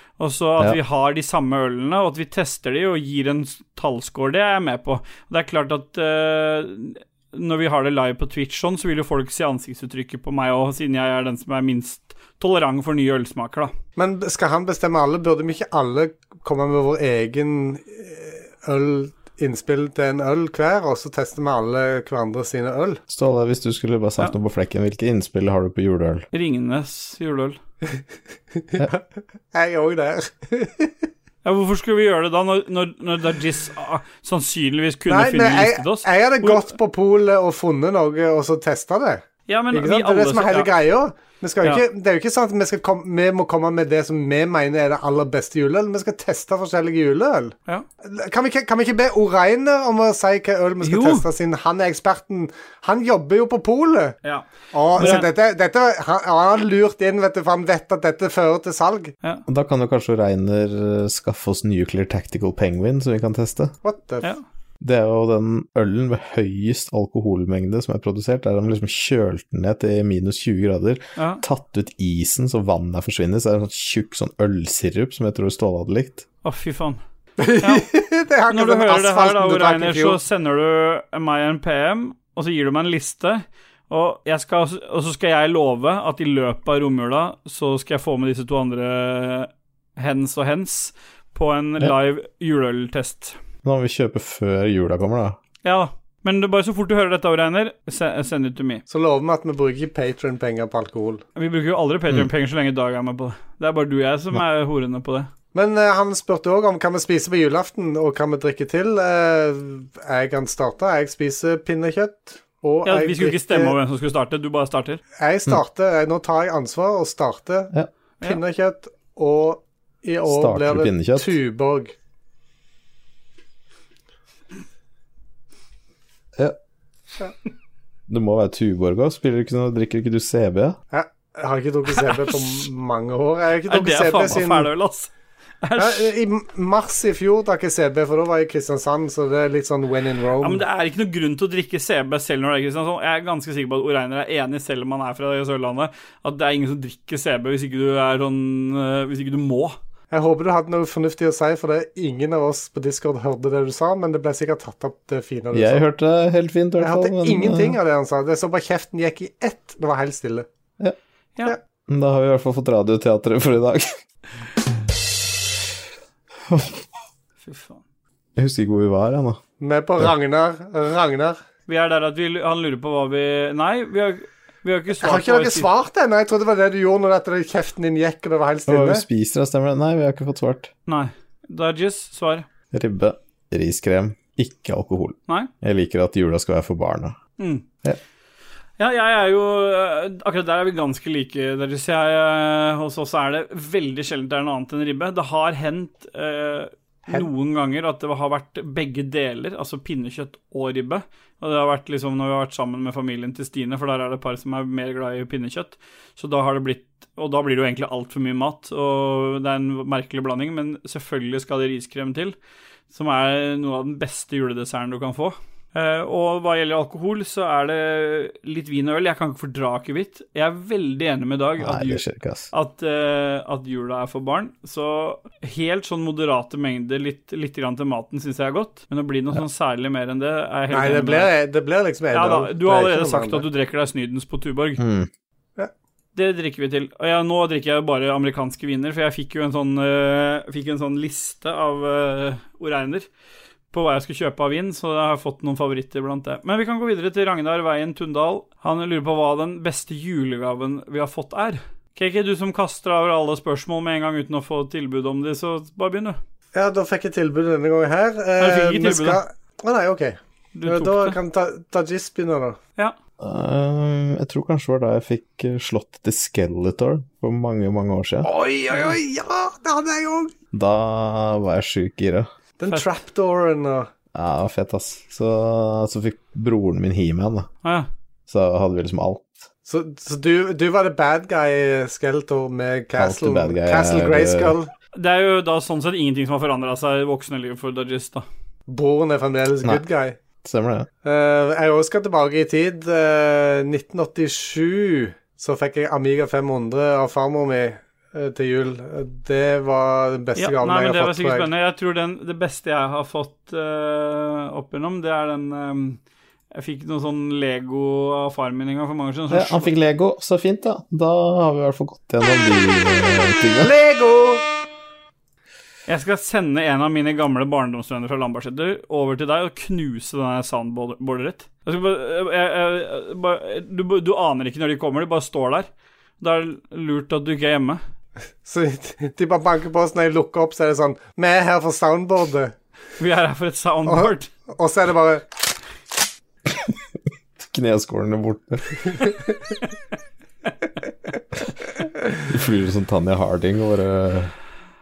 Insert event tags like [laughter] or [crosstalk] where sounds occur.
Og så at Ja. vi har de samme ølene, og at vi tester de og gir en s- tallscore, det er jeg med på. Det er klart at eh, når vi har det live på Twitch sånn, så vil jo folk se ansiktsuttrykket på meg òg, siden jeg er den som er minst tolerant for nye ølsmaker, da. Men skal han bestemme alle? Burde vi ikke alle komme med vår egen eh, øl, innspill til en øl hver, og så tester vi alle hverandre sine øl? Ståle, hvis du skulle bare sagt noe på flekken, hvilke innspill har du på juleøl? Ringenes juleøl. Jeg er òg der. Ja, hvorfor skulle vi gjøre det da, når, når, når Dajis ah, sannsynligvis kunne Nei, finne men jeg, listet oss? jeg hadde Hvor- gått på polet og funnet noe, og så testa det. ja, men Ikke vi sant? Det er alle det som så- er hele ja. greia. Vi skal Ja. jo ikke, det er jo ikke sånn at vi, skal komme, vi må komme med det som vi mener er det aller beste juleøl. Vi skal teste forskjellige juleøl. Ja. Kan vi, ikke- kan vi ikke be O'Reiner om å si hva øl vi skal Jo. teste, siden han er eksperten? Han jobber jo på polet. Ja. Å, så Men- dette, dette han, han har lurt inn, vet du, for han vet at dette fører til salg. Da kan jo kanskje Reiner eh, skaffe oss Nuclear Tactical Penguin, som vi kan teste. What the f... Ja. Det er jo den ølen med høyest alkoholmengde som er produsert, der de liksom kjølt den ned til minus 20 grader, Ja. tatt ut isen så vannet forsvinner, så er det en sånn tjukk sånn ølsirup som jeg tror Ståle hadde likt. Å, fy faen. Ja. Det er Når du hører akkurat som det her, da, asfalten du drakk i O'Reiner, så fjor. sender du meg en PM, og så gir du meg en liste. Og, jeg skal, og så skal jeg love at i løpet av romjula så skal jeg få med disse to andre hens og hens på en live juleøltest. Men da må vi kjøpe før jula kommer, da. Ja da. Men det er bare så fort du hører dette, O'Reiner, se- send it to me. Så lover vi at vi bruker ikke Patron-penger på alkohol. Vi bruker jo Mm. aldri Patreon-penger så lenge Dag er med på det. Det er bare du og jeg som er horene på det. Men eh, han spurte òg om hva vi spiser på julaften, og hva vi drikker til. Eh, jeg kan starte. Jeg spiser pinnekjøtt. Og Ja, jeg vi skulle ikke drikker- stemme over hvem som skulle starte, du bare starter. Jeg starter. jeg- Nå tar jeg ansvar og starter Ja. pinnekjøtt, og i år Starter du blir det pinnekjøtt? Tuborg. Det må være Tuborg òg, spiller ikke noe, drikker ikke du CB? Ja, Jeg har ikke drukket CB [laughs] på mange år. Jeg har ikke Nei, det drukket er CB faen meg siden fæl øl, ass. ja, I mars i fjor drakk jeg CB, for da var jeg i Kristiansand, så det er litt sånn when in Rome. Ja, men Det er ikke noe grunn til å drikke CB selv når det er Kristiansand. Jeg er ganske sikker på at O'Reiner er enig, selv om han er fra Sørlandet, at det er ingen som drikker CB hvis ikke du er sånn øh, Hvis ikke du må. Jeg håper du hadde noe fornuftig å si, for det er ingen av oss på Discord hørte det du sa, men det ble sikkert tatt opp det fine du Jeg sa. hørte det helt fint, i Jeg hvert fall. hørte men, ingenting eh, av det han sa. Det så bare kjeften gikk i ett. Det var helt stille. eh, Da har vi i hvert fall fått Radioteatret for i dag. Fy faen. [laughs] Jeg husker ikke hvor vi var ennå. Vi er på Ragnar. Ragnar. Vi er der at vi, han lurer på hva vi Nei, vi har, vi har ikke Jeg svart har ikke hva vi noe sier. svar til henne. Jeg trodde det var det du gjorde når dette kjeften din gikk, og det var helt Hva stille. vi spiser, da, stemmer det? Nei, vi har ikke fått svart. Nei. Dodges svar. Ribbe, riskrem, ikke alkohol. Nei. Jeg liker at jula skal være for barna. Ja, jeg er jo øh, Akkurat der er vi ganske like. Dodges. Jeg, øh, hos oss er det veldig sjelden det er noe annet enn ribbe. Det har hendt øh, noen ganger at det har vært begge deler, altså pinnekjøtt og ribbe. Og det har vært liksom når vi har vært sammen med familien til Stine, for der er det par som er mer glad i pinnekjøtt. Så da har det blitt Og da blir det jo egentlig altfor mye mat, og det er en merkelig blanding, men selvfølgelig skal det riskrem til, som er noe av den beste juledesserten du kan få. Eh, og hva gjelder alkohol, så er det litt vin og øl. Jeg kan ikke fordra akevitt. Jeg er veldig enig med Dag. Nei, at det jul- skjer ikke, ass. at, eh, at jula er for barn. Så helt sånn moderate mengder litt, litt grann til maten syns jeg er godt. Men å bli noe sånn særlig mer enn det er helt Nei, det enig med blir, deg. det blir liksom en ja, da, øl. Du har Det er ikke allerede noe sagt annet. at du drikker deg snydens på Tuborg. Mm. Det drikker vi til. Og ja, nå drikker jeg bare amerikanske viner, for jeg fikk jo en sånn, eh, fikk en sånn liste av uh, Oreiner på hva jeg skulle kjøpe av vin, så jeg har fått noen favoritter blant det. Men vi kan gå videre til Ragnar Veien Tundal. Han lurer på hva den beste julegaven vi har fått er. KK, du som kaster over alle spørsmål med en gang uten å få tilbud om de, så bare begynn, du. Ja, da fikk jeg tilbud denne gangen her. Eh, Nei, du fikk ikke vi tilbud, skal- Å nei, OK. Du Ja, tok da det. kan Ta- Tajis begynne, da. Ja. Eh, jeg tror kanskje det var da jeg fikk eh, slått til Skeletor for mange, mange år siden. Oi, oi, oi, ja! Det hadde jeg òg. Da var jeg sjukt gira. Den Fett. trapdooren og Ja, det var fett, ass. Så, så fikk broren min He-Man, da. Ah, ja. Så hadde vi liksom alt. Så, så du, du var det bad guy Skeletor med Castle, bad guy, Castle ja, Grayskull? Det er jo da sånn sett ingenting som har forandra seg i voksne liv for Dodges, da. Broren er fremdeles Nei. good guy. Stemmer det? Eh, jeg òg skal tilbake i tid. Eh, 1987 så fikk jeg Amiga 500 av farmor mi eh, til jul. Det var den beste Ja, gaven nei, men jeg det har var fått. sikkert tror jeg. spennende. Jeg tror den, det beste jeg har fått eh, opp igjennom, det er den eh, Jeg fikk noe sånn Lego av faren min en gang for mange år siden. Ja, sånn han fikk Lego, så fint, da. Da har vi i hvert fall gått gjennom de eh, [laughs] tingene. Lego! Jeg skal sende en av mine gamle barndomsvenner fra Lambertseter over til deg og knuse denne soundboardet ditt. Jeg skal bare- eh, jeg- jeg- jeg- bare- Du, du aner ikke når de kommer, de bare står der. Da er det lurt at du ikke er hjemme. Så [laughs] de bare banker på oss når jeg lukker opp, så er det sånn Vi er her for soundboardet. Vi er her for et soundboard. Og så er det bare Kneskålene borte. Du flyr som sånn Tanja Harding og bare